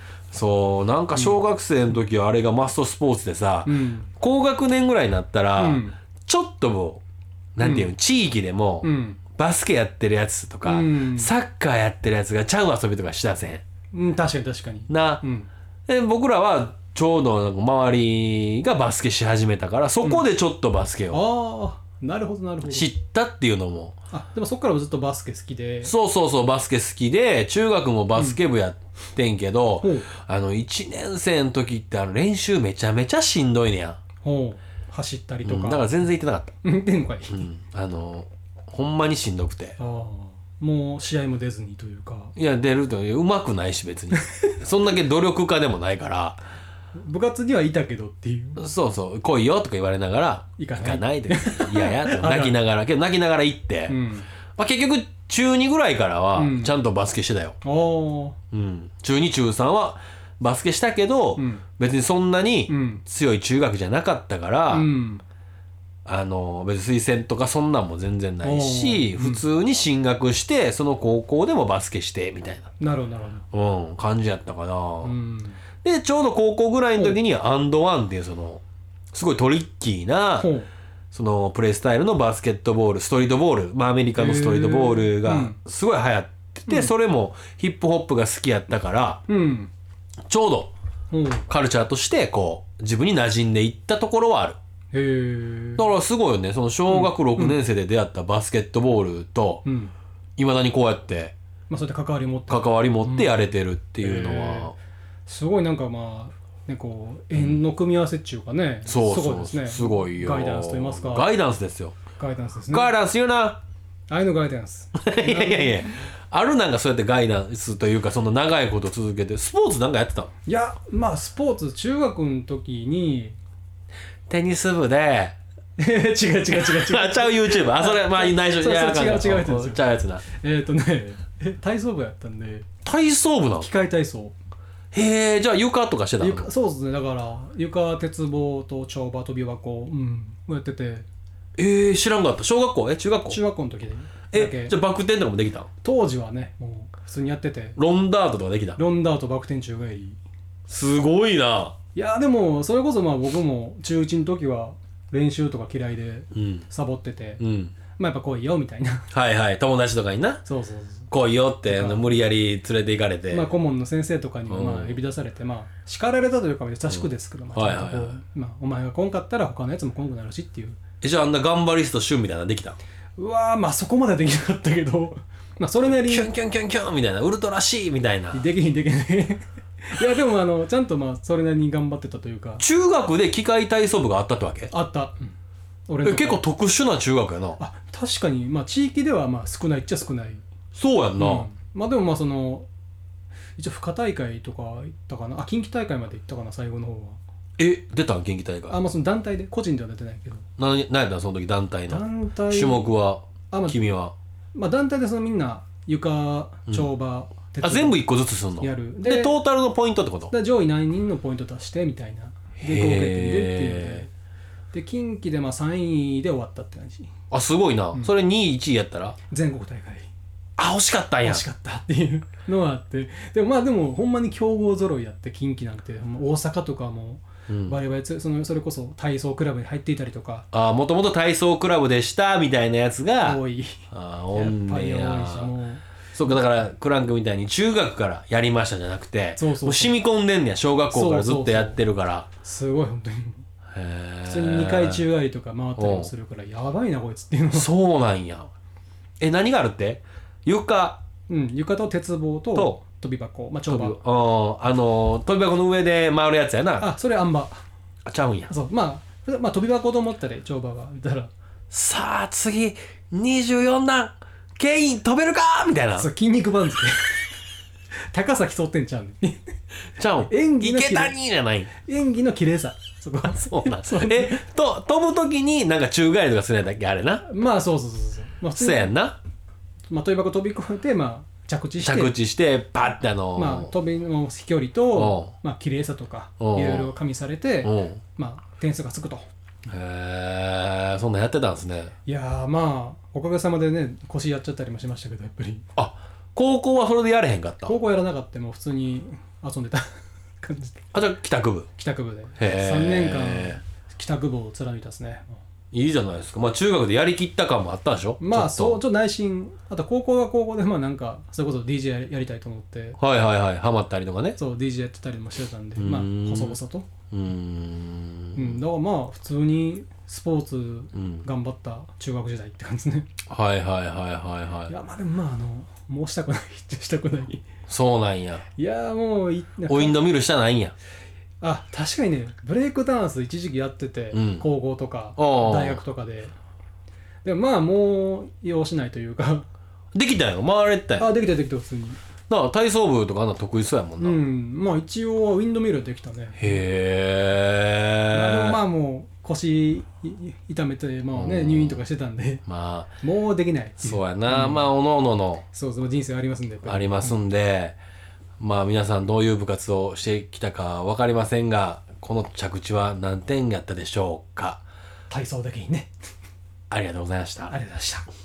そうなんか小学生の時はあれがマストスポーツでさ、うん高学年ぐらいになったら、うんちょっともうなんていうの、地域でも、うんバスケやってるやつとか、うんサッカーやってるやつがちゃう遊びとかしだせんうん確かに確かにな、うんで僕らはちょうどなんか周りがバスケし始めたからそこでちょっとバスケをああなるほどなるほど知ったっていうのも、あでもそっからずっとバスケ好きでそうそうそうバスケ好きで中学もバスケ部やってんけど、うんほうあの1年生の時ってあの練習めちゃめちゃしんどいねや、ほう走ったりうとん、だかから全然行ってなかっ運転会た、うん、あのほんまにしんどくてああもう試合も出ずにというかいや出るとうまくないし 別にそんだけ努力家でもないから部活にはいたけどっていうそうそう来いよとか言われながら行かないないで いやいやと泣きながらけど泣きながら行って、うんまあ、結局中2ぐらいからはうんちゃんとバスケしてたよ、ああうん、中2中3はバスケしたけど、うん別にそんなうにん強い中学じゃなかったから、うんあの別に推薦とかそんなんも全然ないし、おーうん普通に進学してその高校でもバスケしてみたいな、なるほどなるうん、感じやったかな、ほどうんでちょうど高校ぐらいの時にアンドワンっていうそのすごいトリッキーなほうそのプレースタイルのバスケットボールストリートボール、まあ、アメリカのストリートボールへーうがんすごい流行ってて、それもヒップホップが好きやったからうんちょうどほうへカルチャーとしてこう自分に馴染んでいったところはあるえだからすごいよねその小学6年生で出会ったバスケットボールとうんいまだにこうやってまあそういった関わりを持って関わり持ってやれてるっていうのは、すごいなんかまあねこう縁の組み合わせっていうかねそうすごいそうですねすごいよガイダンスと言いますかガイダンスですよ、ガイダンスですねガイあダンス言うなあいうのガイダンス いやいやいやあるなんかそうやってガイダンスというかその長いこと続けてスポーツなんかやってたのいやまあスポーツ中学の時に テニス部で違う違う違う違うあ ちゃう YouTube あそれまあ内緒そうそういやあかんな違う違うやつですよちゃうやつなえっとねえ体操部やったんで体操部なの機械体操へえじゃあ床とかしてたの床そうですねだから床鉄棒と跳馬跳び箱うんやっててええ知らんかった小学校え中学校中学校の時でだえけじゃあバク転とかもできたの当時はねもう普通にやっててロンダートとかできたロンダートバク転宙返りすごいないやでもそれこそまあ僕も中1の時は練習とか嫌いでうんサボってて、うんまあやっぱ来いよみたいな はいはい友達とかになそうそう来いよってあのとか無理やり連れて行かれそて、うまあ顧問の先生とかにもうんまあ呼び出されて、まあ叱られたというか優しくですけど、まあはいはいはいちゃんとこうまあお前が来んかったら他のやつも来んくなるしっていうえじゃああんな頑張りストシュンみたいなのできたのうわーまあそこまではできなかったけど まあそれなりキュにンキュンキュンキュンみたいなウルトラシーみたいなできひんできない いやでもあのちゃんとまあそれなりに頑張ってたというか中学で機械体操部があったってわけあった、うん俺のえとこ結構特殊な中学やなあ確かにまあ地域ではまあ少ないっちゃ少ないそうやんな、うんまあでもまあその一応不可大会とか行ったかなあ近畿大会まで行ったかな最後の方はえ出たん元気大あ会まあその団体で個人では出てないけどな何やったんその時団体の団体種目はあ、まあ君はまあ、団体でそのみんな床跳馬、鉄あ全部一個ずつすんのやるででトータルのポイントってことだ上位何人のポイント出してみたいなで合計点でっていうのへでで近畿でまあ3位で終わったって感じあすごいな、それ2位1位やったら全国大会あ惜しかったんや惜しかったっていうのはあってでもまあでもほんまに強豪揃いやって近畿なんてほんま大阪とかもうんバリバリつそのそれこそ体操クラブに入っていたりとかあもともと体操クラブでしたみたいなやつが多いあやおっんぱねり多いしやもうそうかだからクランクみたいに中学からやりましたじゃなくてそうそうそうも染み込んでんねや小学校からずっとやってるからすごい本当にへえ普通に2回宙返りとか回ったりもするからやばいなこいつっていうのは そうなんやえ何があるって床うん床と鉄棒とと飛び箱まあ飛跳び馬ああの飛び箱の上で回るやつやなあそれあん馬あちゃうんやそうまあふまあ飛び箱と思ったで跳馬が見たらさあ次24段ケイン飛べるかみたいなそう筋肉番付 高さ競ってんちゃうねちゃうん演技の池谷じゃない演技の綺麗さ そこそうなんえと飛ぶ時になんか宙返りとかするやつだっけあれなまあそうそうそうそうまあ普通そうやに、んなまあ、飛び箱飛び越えてまあ着地して着地してパッてあのまあ、飛びの飛距離おとう、まあ綺麗さとかいおうろいろ加味されてう、んまあ、点数がつくとへえそんなんやってたんですねいやーまあおかげさまでね腰やっちゃったりもしましたけどやっぱりあ高校はそれでやれへんかった高校やらなかったもう普通に遊んでた 感じであじゃあ帰宅部帰宅部でへー3年間帰宅部を貫いたですねいいじゃないですかまあ中学でやりきった感もあったんでしょまあちょそうっちょっと内心あと高校は高校でまあなんかそれこそ DJ やりやりたいと思ってとはいはいはいハマったりとかねそう DJ やってたりもしてたんでうーんまあ細々とうーんうんだからまあ普通にスポーツうん頑張った中学時代って感じですねはいはいはいはいはいいやまあでもまああの申したくない ってしたくないそうなんやいやもういなんかおインドミルしたないんやあ確かにねブレイクダンス一時期やってて、うん高校とかおう大学とかででもまあもう要しないというかできたよ回れてたよあできたできた普通になあ体操部とかあんな得意そうやもんうな、へんまあ一応はウィンドミルできたねまあでえもまあもう腰いい痛めてまあねうん入院とかしてたんでまあもうできないっていうそうやな、まあおのおののそうそう人生ありますんでやっぱりありますんで、まあ皆さんどういう部活をしてきたか分かりませんがこの着地は何点やったでしょうか体操だけにねありがとうございましたありがとうございまし